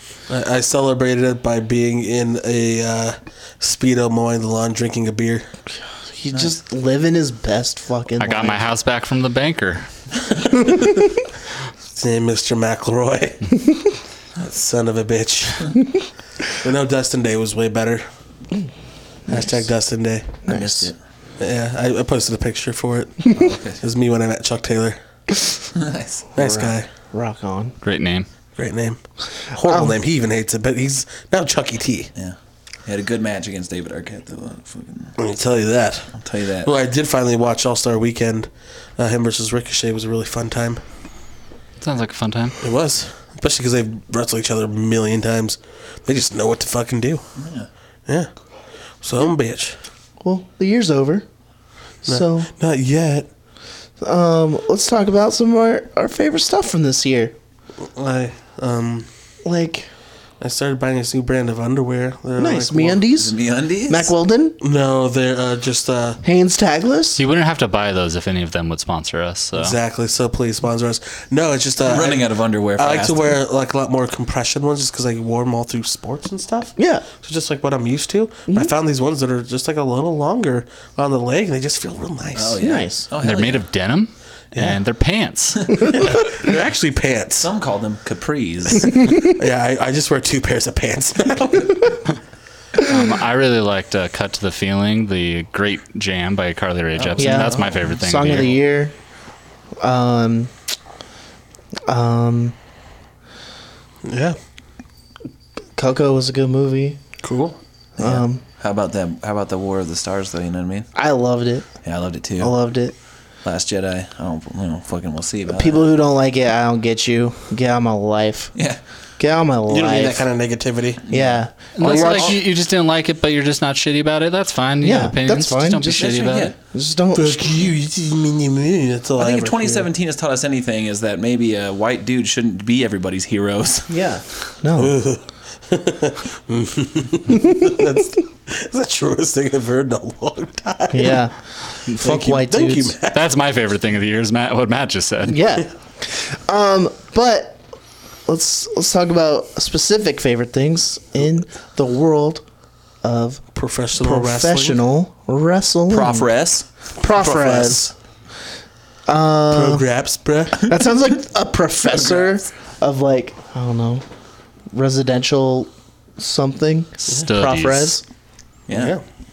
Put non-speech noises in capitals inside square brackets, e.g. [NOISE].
I, I celebrated it by being in a uh, Speedo mowing the lawn drinking a beer. He's just living his best fucking I got my life. house back from the banker. His name is Mr. [LAUGHS] McElroy. That Son of a bitch. but no, Dustin Day was way better. Hashtag Dustin Day. Nice. missed it. Yeah, I, I posted a picture for [LAUGHS] it. It was me when I met Chuck Taylor. [LAUGHS] nice. Nice guy. Rock on. Great name. Great name. Horrible name. He even hates it, but he's now Chucky T. Yeah. He had a good match against David Arquette, though. uh, fucking- Let me tell you that. I'll tell you that. Well, I did finally watch All Star Weekend. Uh, him versus Ricochet was a really fun time. Sounds like a fun time. It was, especially because they've wrestled each other a million times. They just know what to fucking do. Yeah. Yeah. Some bitch. Well, the year's over. So, Not yet. um, let's talk about some of our, our favorite stuff from this year. I um Like, I started buying this new brand of underwear. They're nice. like- MeUndies? Is it MeUndies? Mac Weldon? No, they're uh, just uh Haynes Tagless? You wouldn't have to buy those if any of them would sponsor us. So. exactly. So please sponsor us. No, it's just uh, I'm running I, out of underwear I like to fast. wear like a lot more compression ones just because I wore them all through sports and stuff. Yeah. So just like what I'm used to. But I found these ones that are just like a little longer on the leg, and they just feel real nice. Oh, yeah. Nice. Oh, They're hell made yeah. of denim and [LAUGHS] they're pants. Um, They're actually [LAUGHS] pants. Some call them capris. yeah, I, I just wear two pairs of pants. um, I really liked uh, Cut to the Feeling, the great jam by Carly Rae Jepsen. Oh, yeah. That's my favorite thing. Song of the year. Um, um, yeah. Coco was a good movie. Cool. Um, how about that? How about the War of the Stars, though? You know what I mean? I loved it. Yeah, I loved it too. I loved it. Last Jedi. I don't, you know, fucking we'll see about People who don't like it, I don't get you. Get out of my life. that. Yeah. Get out of my life. You don't need that kind of negativity. yeah. Unless, Or like, you, you just didn't like it, but you're just not shitty about it. That's fine. You Yeah, have that's opinions. fine. Just don't Just- be shitty about yeah. it. Just don't. Fuck you, you see me, me, That's all I I think if ever [LAUGHS] 2017 has taught us anything, is that maybe a white dude shouldn't be everybody's heroes. Yeah. No. hear. That's, that's the truest thing I've heard in a long time. yeah. Fuck you- [LAUGHS] white thank you, dudes. Matt. That's my favorite thing of the year is Matt, what Matt just said. Yeah. [LAUGHS] Um, but let's let's talk about specific favorite things in the world of Professional, wrestling. professional wrestling. Profres. Profres. Programs, bruh. That sounds like a [LAUGHS] professor of like I don't know, residential something. Studies. Profres. Yeah. Yeah.